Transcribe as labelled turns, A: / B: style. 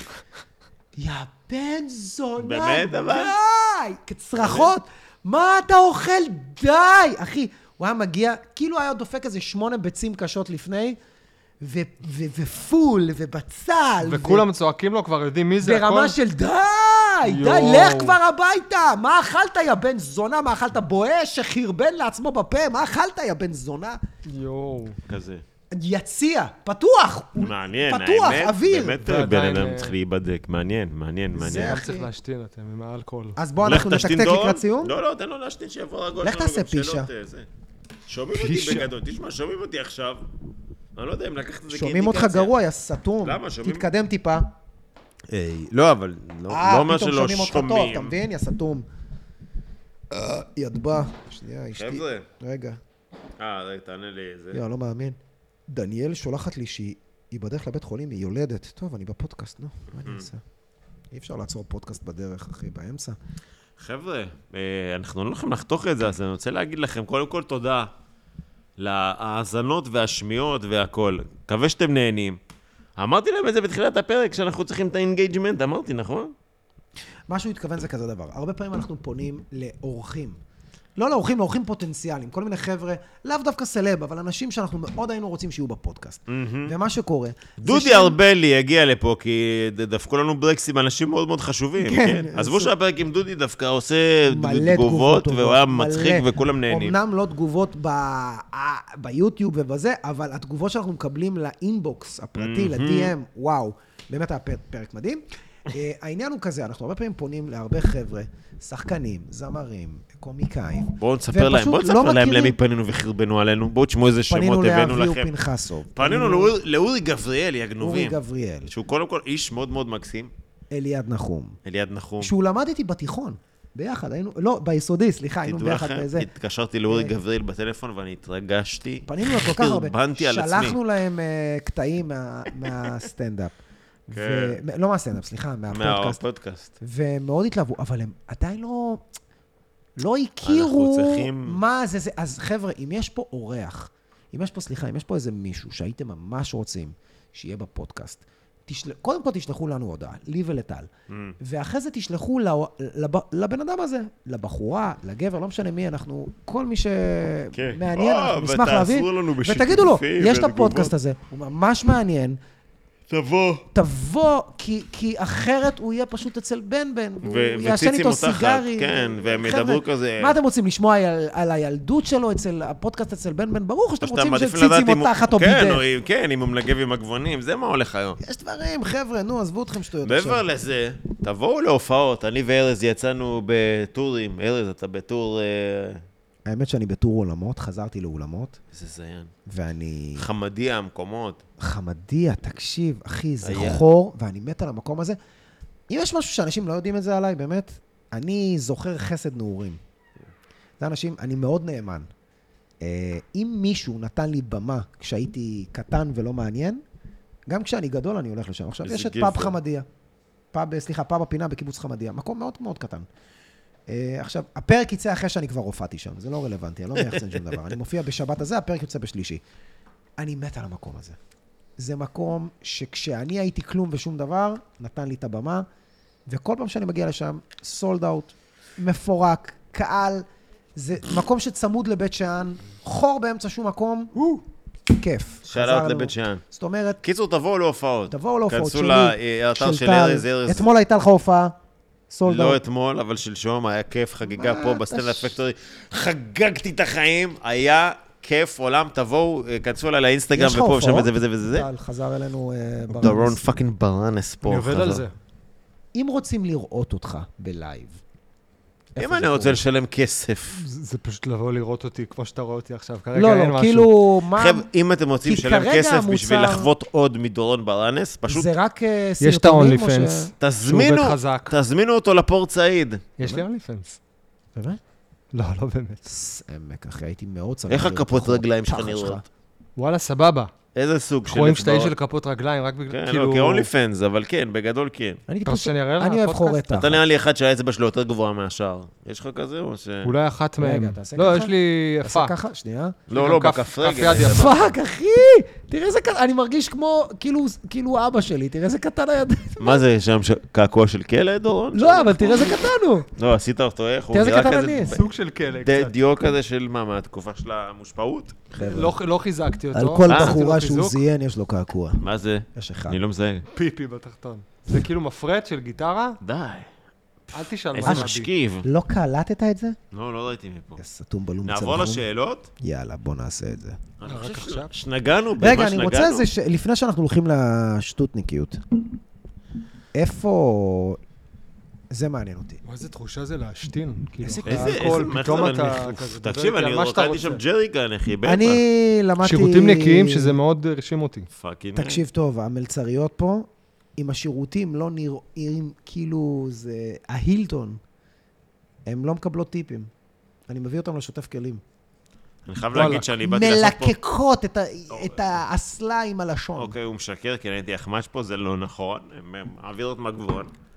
A: יא בן זונה,
B: באמת, אבל?
A: די! כצרחות, מה אתה אוכל? די! אחי, הוא היה מגיע, כאילו היה דופק איזה שמונה ביצים קשות לפני, ו- ו- ופול, ובצל, ו-
C: וכולם צועקים לו, כבר יודעים מי זה הכל.
A: ברמה של די! די,
C: יואו.
A: לך כבר הביתה! מה אכלת, יא בן זונה? מה אכלת? בואש שחרבן לעצמו בפה? מה אכלת, יא בן זונה?
C: יואו.
B: כזה.
A: יציע, פתוח! הוא-
B: מעניין,
A: פתוח,
B: האמת,
A: אוויר!
B: באמת
C: ועדיין,
B: בן אדם
C: אה,
B: צריך להיבדק, מעניין, מעניין, מעניין.
C: גם
A: אחי.
C: צריך להשתין אתם עם האלכוהול.
A: אז בואו
B: לך
A: אנחנו
B: תשתין
A: נתקתק
B: דורון.
A: לקראת סיום.
B: לא, לא, תן לו להשתין שיבוא רגוע.
A: לך תעשה פישה.
B: אה, שומעים
C: פישה.
B: אותי בגדול, תשמע, שומעים אותי עכשיו. אני לא יודע אם לקחת את זה
A: שומעים אותך גרוע, יא סתום.
B: למה? שומעים-
A: תתקדם טיפה.
B: לא, אבל לא אומר שלא
A: אה, פתאום שומעים אותך טוב,
B: שומעים.
A: אתה מבין? יא סתום. אה, ידבה. שנייה, אשתי.
B: חבר'ה.
A: רגע.
B: אה, רגע, תענה לי איזה...
A: יא, לא מאמין. דניאל שולחת לי שהיא היא בדרך לבית חולים, היא יולדת. טוב, אני בפודקאסט, נו, מה
B: Mm-hmm.
A: אני אעשה? אי אפשר לעצור פודקאסט בדרך, אחי, באמצע.
B: חבר'ה, אה, אנחנו לא יכולים לחתוך את זה, אז אני רוצה להגיד לכם, קודם כל תודה להאזנות והשמיעות והכול. מקווה שאתם נהנים. אמרתי להם את זה בתחילת הפרק, שאנחנו צריכים את האינגייג'מנט, אמרתי, נכון?
A: מה שהוא התכוון זה כזה דבר. הרבה פעמים אנחנו פונים לאורחים. לא לאורחים, לאורחים פוטנציאליים. כל מיני חבר'ה, לאו דווקא סלב, אבל אנשים שאנחנו מאוד היינו רוצים שיהיו בפודקאסט. ומה שקורה... זה
B: Mm-hmm. דודי
A: שהם-
B: ארבלי הגיע לפה, כי ד- דפקו לנו ברקס עם אנשים מאוד מאוד חשובים,
A: כן,
B: כן?
A: אז-
B: עזבו שהפרק עם דודי דווקא עושה
A: מלא תגובות
B: תגובות,
A: טובות,
B: והוא היה
A: מלא.
B: מצחיק וכולם נהנים.
A: אמנם לא תגובות ב... אה, ביוטיוב ובזה, אבל התגובות שאנחנו מקבלים לאינבוקס הפרטי, ל-DM, וואו, באמת היה פר- פרק מדהים. אה, העניין הוא כזה, אנחנו הרבה פעמים פונים להרבה חבר'ה, שחקנים, זמרים, קומיקאים.
B: בואו נספר
A: והם
B: להם, בואו
A: פשוט
B: נספר
A: לא
B: להם
A: מכירים.
B: למי פנינו וחרבנו עלינו. בואו תשמעו איזה
A: פנינו
B: שמות הבאנו
A: לאבי
B: לכם.
A: ופנחסוב.
B: פנינו לאור- לאורי גבריאלי הגנובים.
A: אורי גבריאל,
B: שהוא קודם כל איש מאוד מאוד מקסים,
A: אליעד נחום,
B: אליעד נחום.
A: שהוא למד איתי בתיכון, ביחד, היינו, לא, ביסודי, סליחה, היינו
B: תדעו
A: ביחד
B: לכם,
A: בזה.
B: התקשרתי לאורי
A: אה,
B: גבריאל בטלפון ואני התרגשתי.
A: פנינו לכל כך הרבה.
B: חרבנתי כן, על עצמי.
A: שלחנו להם אה, קטעים מה- מהסטנדאפ.
B: כן.
A: ו- לא מהסטנדאפ, סליחה, מהפודקאסט.
B: מהפודקאסט.
A: והם מאוד התלהבו, אבל הם עדיין לא... לא
B: אנחנו
A: הכירו
B: צריכים-
A: מה זה זה. אז חבר'ה, אם יש פה אורח, אם יש פה, סליחה, אם יש פה איזה מישהו שהייתם ממש רוצים שיהיה בפודקאסט, תשל... קודם כל תשלחו לנו הודעה, לי ולטל,
B: Mm.
A: ואחרי זה תשלחו ל... לב... לבן אדם הזה, לבחורה, לגבר, לא משנה מי, אנחנו, כל מי
B: כן.
A: שמעניין,
B: אה,
A: אנחנו נשמח להביא,
B: ותעזרו לנו
A: ותגידו לו,
B: בשיתופים
A: יש את
B: ובתגובות."
A: הפודקאסט הזה, הוא ממש מעניין,
B: תבוא.
A: תבוא, כי, כי אחרת הוא יהיה פשוט אצל בן בן. הוא
B: ו-
A: יעשן
B: וציצי
A: איתו
B: מותחת,
A: סיגרים.
B: כן, והם
A: חבר'ה,
B: ידברו כזה-
A: מה אתם רוצים, לשמוע על, על הילדות שלו אצל הפודקאסט אצל בן בן? ברור שאתם
B: או שאתה
A: רוצים
B: מעדיף
A: שציצי
B: לדעת אם הוא-
A: מותחת או כן,
B: כן,
A: בידה.
B: אם- כן, אם הוא מנגב עם עגבונים, זה מה הולך היום.
A: יש דברים, חבר'ה, נו, עזבו אתכם שטויות
B: מעבר
A: עכשיו.
B: לזה, תבואו להופעות. אני וארז יצאנו בטורים. ארז, אתה בטור... אה,
A: האמת שאני בטור אולמות, חזרתי לאולמות,
B: איזה זיין.
A: ואני...
B: חמדיה, המקומות.
A: חמדיה, תקשיב, אחי, זה
B: היה.
A: חור, ואני מת על המקום הזה. אם יש משהו שאנשים לא יודעים את זה עליי, באמת, אני זוכר חסד נעורים. זה אנשים, אני מאוד נאמן. אה, אם מישהו נתן לי במה כשהייתי קטן ולא מעניין, גם כשאני גדול אני הולך לשם. עכשיו,
B: איזה
A: יש את
B: גבר.
A: פאב חמדיה. פאב, אה, סליחה, פאב הפינה בקיבוץ חמדיה. מקום מאוד מאוד קטן. אה, עכשיו, הפרק יצא אחרי שאני כבר הופעתי שם, זה לא רלוונטי, אני לא מייחסן שום דבר. אני מופיע בשבת הזה, הפרק יוצא בשלישי. אני מת על המקום הזה. זה מקום שכשאני הייתי כלום ושום דבר, נתן לי את הבמה, וכל פעם שאני מגיע לשם, סולד אאוט, מפורק, קהל, זה מקום שצמוד לבית שאן, חור באמצע שום מקום, כיף.
B: שאלה
A: חזרנו.
B: לבית שאן.
A: זאת אומרת,
B: קיצור, תבואו להופעות.
A: תבואו להופעות שלי,
B: כנסו לאתר של ארז, ארז.
A: אתמול הייתה לך הופעה, סולד
B: לא
A: אאוט.
B: אתמול, אבל שלשום, היה כיף, חגיגה
A: מה
B: פה
A: אתה
B: בסטנדאפ
A: ש-
B: פקטורי. חגגתי את החיים, היה כיף, עולם, תבואו, אה, כנסו אליי לאינסטגרם
A: יש לך
B: ופה ושם
A: הופעות?
B: וזה וזה וזה.
A: טל חזר אלינו אה, ברנס.
B: דורון פאקינג ברנס פה.
C: אני עובד
B: חזר.
C: על זה.
A: אם רוצים לראות אותך בלייב,
B: אם
A: איפה
B: אני
A: זה
B: רוצה
A: קורה?
B: לשלם כסף.
C: זה זה פשוט לבוא לראות אותי כמו שאתה רואה אותי עכשיו. כרגע
A: לא,
C: אין
A: לא,
C: משהו.
A: כאילו, מה...
B: חבר'ה, אם אתם רוצים
A: כי
B: לשלם
A: כרגע
B: כסף
A: המוצר-
B: בשביל לחוות עוד מדורון ברנס, פשוט
A: זה רק אה, סרטונים
C: יש את ה-only
A: או ש-
C: fans. שהוא
B: תזמינו,
C: עובד חזק.
B: תזמינו אותו לפורט סעיד.
C: יש לי אונלי פנס.
A: באמת?
C: לא, לא באמת.
A: עמק, אחי, הייתי מאוד צריך...
B: איך
A: לראות
B: הכפות
A: אותך,
B: רגליים שלך
A: הפחד
B: נראות?
C: וואלה, סבבה.
B: איזה סוג של...
C: אנחנו רואים שתי
B: אצבעות?
C: של כפות רגליים, רק בגלל,
B: כן,
C: כאילו...
B: לא, כאונלי פנס, אבל כן, בגדול כן.
A: אני
C: אתה רוצה שאני אראה לך
A: אני אוהב
C: בפודקאסט?
A: חורי תחת.
B: אתה נראה לי אחד שהאצבע שלו יותר גבוהה מהשאר. יש לך כזה או ש...
C: אולי אחת
A: רגע,
C: מהם.
A: תעשה
C: לא,
A: ככה?
C: יש לי
A: תעשה
C: יפה.
A: ככה, שנייה.
B: לא,
C: גם
B: לא,
C: כף-
B: בכף
C: כף
B: רגל.
C: יד יפה.
A: פאק, אחי! תראה איזה קטן, אני מרגיש כמו, כאילו, כאילו אבא שלי, תראה איזה קטן היה...
B: מה זה, שם ש- קעקוע של כלד, דורון?
A: לא, אבל תראה איזה קטן הוא!
B: לא, עשית אותו איך? הוא
A: תראה איזה
B: נראה
A: קטן
B: כזה
A: אני.
B: ב-
C: סוג של כלא
B: ד-
C: קצת.
B: דיו כזה של מה, מהתקופה של המושפעות?
C: לא- לא חיזקתי אותו.
A: על כל
B: אה,
C: עשיתי לו
A: בחורה שהוא
C: חיזוק.
A: זיין, יש לו קעקוע.
B: מה זה?
C: אה.
A: יש אחד.
B: אני לא מזהה.
C: פיפי בתחתון. זה כאילו מפרט של גיטרה?
B: די.
C: אל תשאל מה
B: איזה
C: זה.
B: משכיב.
A: לא קלטת את זה?
B: לא, לא ראיתי מפה.
A: יא סתום בלום
B: נעבור
A: צנחום.
B: לשאלות?
A: יאללה, בוא נעשה את זה.
B: אני
C: רק
B: חושב
C: עכשיו?
B: ש- שנגענו במה שנגענו.
A: רגע, אני רוצה איזה, ש... לפני שאנחנו הולכים לשטותניקיות, איפה... זה מעניין אותי.
C: וואי, איזה תחושה זה להשתין. כאילו,
A: איזה-
C: אחרי
B: איזה, איזה,
C: אלכוהול,
B: מה
C: פתאום
B: זה,
C: אתה
B: אני-
C: כזה מדבר
B: תקשיב,
C: איתי
B: אני
C: על מה שאתה
B: הורדתי
C: רוצה.
B: שם ג'ריקן, אחי, בטח.
A: אני למדתי...
C: שירותים נקיים, שזה מאוד הרשים אותי.
A: לא,
B: פאקינג.
A: תקשיב טוב, המלצריות פה, אם השירותים לא נראים כאילו זה ההילטון, הן לא מקבלות טיפים. אני מביא אותם לשוטף כלים.
B: אני חייב
C: וואלה.
B: להגיד שאני באתי לעשות פה... לא,
A: מלקקות את, ה... את האסלה עם הלשון.
B: אוקיי, הוא משקר, כי אני הייתי אחמ"ש פה, זה לא נכון. הם- הם- העבירות מגבון.